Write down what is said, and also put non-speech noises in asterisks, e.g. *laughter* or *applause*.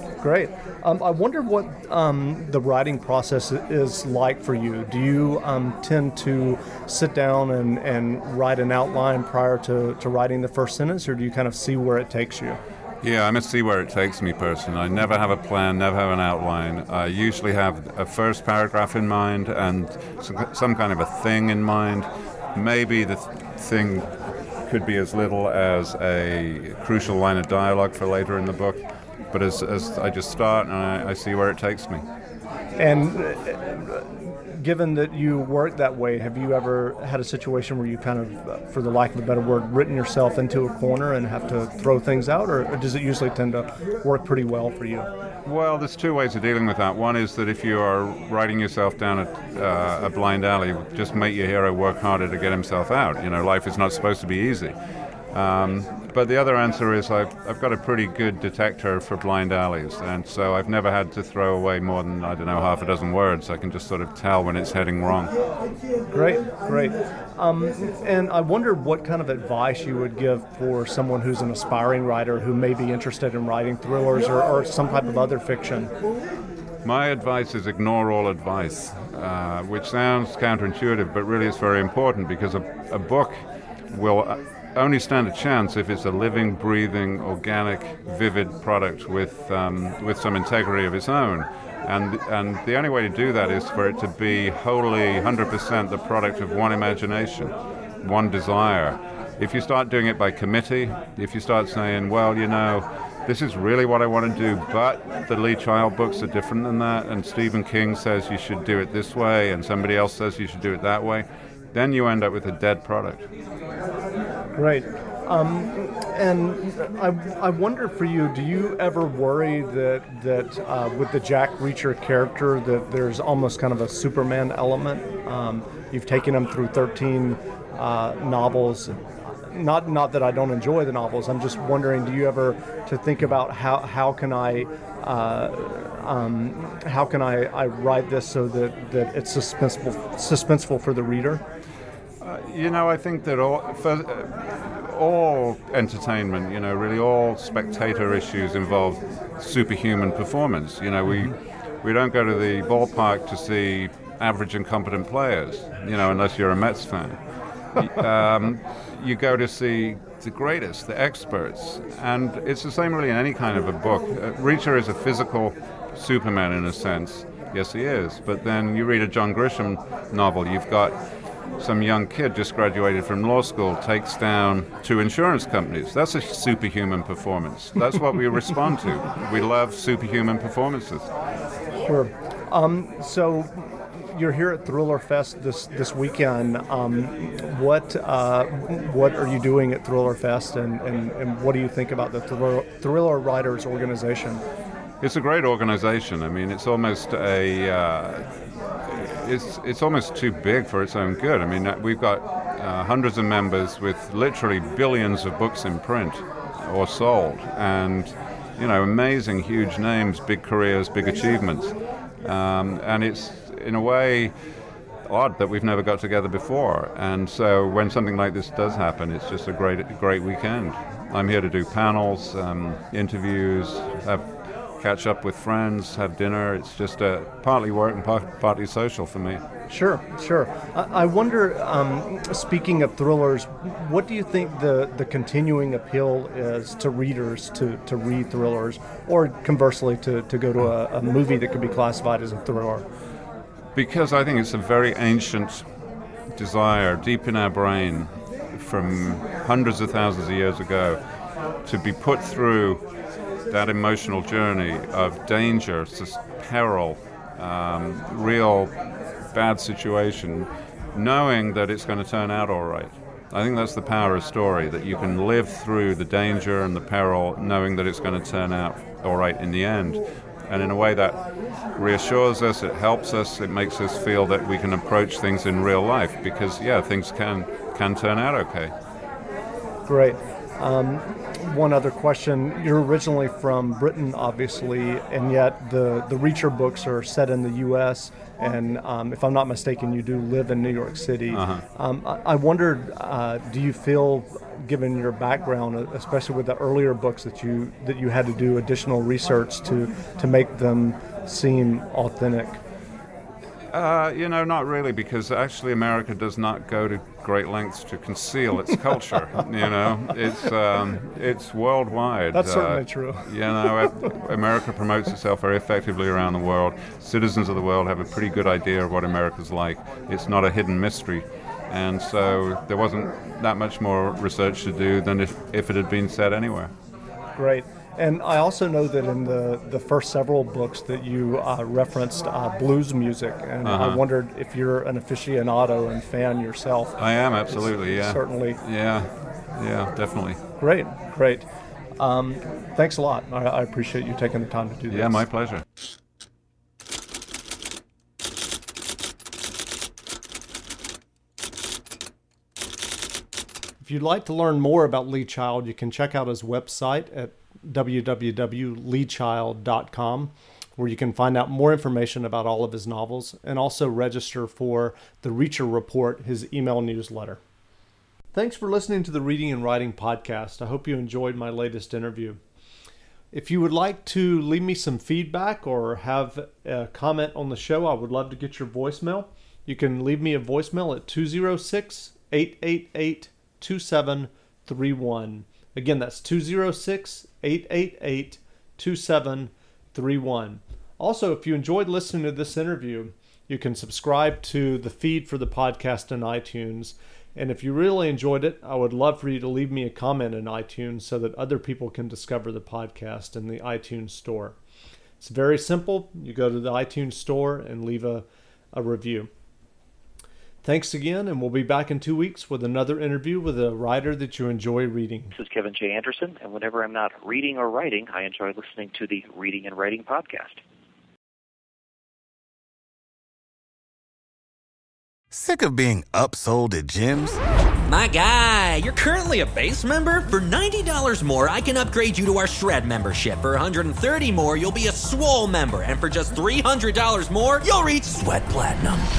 Great. Um, I wonder what um, the writing process is like for you. Do you um, tend to sit down and, and write an outline prior to, to writing the first sentence, or do you kind of see where it takes you? Yeah, I must see where it takes me personally. I never have a plan, never have an outline. I usually have a first paragraph in mind and some kind of a thing in mind. Maybe the thing could be as little as a crucial line of dialogue for later in the book. But as, as I just start and I, I see where it takes me. And uh, given that you work that way, have you ever had a situation where you kind of, uh, for the lack of a better word, written yourself into a corner and have to throw things out, or, or does it usually tend to work pretty well for you? Well, there's two ways of dealing with that. One is that if you are writing yourself down a, uh, a blind alley, just make your hero work harder to get himself out. You know, life is not supposed to be easy. Um, but the other answer is I've, I've got a pretty good detector for blind alleys, and so I've never had to throw away more than, I don't know, half a dozen words. I can just sort of tell when it's heading wrong. Great, great. Um, and I wonder what kind of advice you would give for someone who's an aspiring writer who may be interested in writing thrillers or, or some type of other fiction. My advice is ignore all advice, uh, which sounds counterintuitive, but really it's very important because a, a book will only stand a chance if it's a living, breathing, organic, vivid product with, um, with some integrity of its own. And, and the only way to do that is for it to be wholly, 100% the product of one imagination, one desire. If you start doing it by committee, if you start saying, well, you know, this is really what I want to do, but the Lee Child books are different than that, and Stephen King says you should do it this way, and somebody else says you should do it that way, then you end up with a dead product. Right. Um, and I, I wonder for you, do you ever worry that that uh, with the Jack Reacher character that there's almost kind of a Superman element? Um, you've taken him through 13 uh, novels. Not not that I don't enjoy the novels. I'm just wondering, do you ever to think about how how can I uh, um, how can I, I write this so that, that it's suspenseful suspenseful for the reader? You know, I think that all, for, uh, all entertainment, you know, really all spectator issues involve superhuman performance. You know, we we don't go to the ballpark to see average and competent players, you know, unless you're a Mets fan. *laughs* um, you go to see the greatest, the experts, and it's the same really in any kind of a book. Uh, Reacher is a physical Superman in a sense. Yes, he is. But then you read a John Grisham novel, you've got some young kid just graduated from law school takes down two insurance companies. That's a superhuman performance. That's what we respond to. We love superhuman performances. Sure. Um, so you're here at Thriller Fest this this weekend. Um, what uh, what are you doing at Thriller Fest, and, and, and what do you think about the Thriller, Thriller Writers Organization? It's a great organization. I mean, it's almost a uh, it's it's almost too big for its own good. I mean, uh, we've got uh, hundreds of members with literally billions of books in print or sold, and you know, amazing, huge names, big careers, big achievements, um, and it's in a way odd that we've never got together before. And so when something like this does happen, it's just a great great weekend. I'm here to do panels, um, interviews, have catch up with friends, have dinner. It's just a partly work and partly social for me. Sure, sure. I, wonder, um, speaking of thrillers, what do you think the, the continuing appeal is to readers to, to read thrillers, or conversely, to, to go to a, a movie that could be classified as a thriller? Because I think it's a very ancient desire deep in our brain from hundreds of thousands of years ago to be put through that emotional journey of danger, peril, um, real bad situation, knowing that it's going to turn out all right. I think that's the power of story, that you can live through the danger and the peril knowing that it's going to turn out all right in the end. And in a way that reassures us, it helps us, it makes us feel that we can approach things in real life because, yeah, things can, can turn out okay. Great. Um, one other question. You're originally from Britain, obviously, and yet the, the Reacher books are set in the U.S., and um, if I'm not mistaken, you do live in New York City. Uh-huh. Um, I, I, wondered, uh, do you feel, given your background, especially with the earlier books, that you that you had to do additional research to to make them seem authentic? Uh, you know, not really, because actually America does not go to great lengths to conceal its *laughs* culture. you know, it's um, it's worldwide. That's certainly uh, true. You know, America promotes itself very effectively around the world. Citizens of the world have a pretty good idea of what America's like. It's not a hidden mystery. And so there wasn't that much more research to do than if, if it had been said anywhere. Great. And I also know that in the, the first several books that you uh, referenced uh, blues music, and uh-huh. I wondered if you're an aficionado and fan yourself. I am absolutely, it's yeah. Certainly. Yeah, yeah, definitely. Great, great. Um, thanks a lot. I, I, appreciate you taking the time to do this. Yeah, my pleasure. If you'd like to learn more about Lee Child, you can check out his website at www.leechild.com, where you can find out more information about all of his novels and also register for the Reacher Report, his email newsletter. Thanks for listening to the Reading and Writing Podcast. I hope you enjoyed my latest interview. If you would like to leave me some feedback or have a comment on the show, I would love to get your voicemail. You can leave me a voicemail at 206 888 2731. Again, that's 206 888 2731. Also, if you enjoyed listening to this interview, you can subscribe to the feed for the podcast in iTunes. And if you really enjoyed it, I would love for you to leave me a comment in iTunes so that other people can discover the podcast in the iTunes store. It's very simple. You go to the iTunes store and leave a, a review. Thanks again, and we'll be back in two weeks with another interview with a writer that you enjoy reading. This is Kevin J. Anderson, and whenever I'm not reading or writing, I enjoy listening to the Reading and Writing podcast. Sick of being upsold at gyms? My guy, you're currently a base member. For $90 more, I can upgrade you to our Shred membership. For 130 more, you'll be a Swole member. And for just $300 more, you'll reach Sweat Platinum.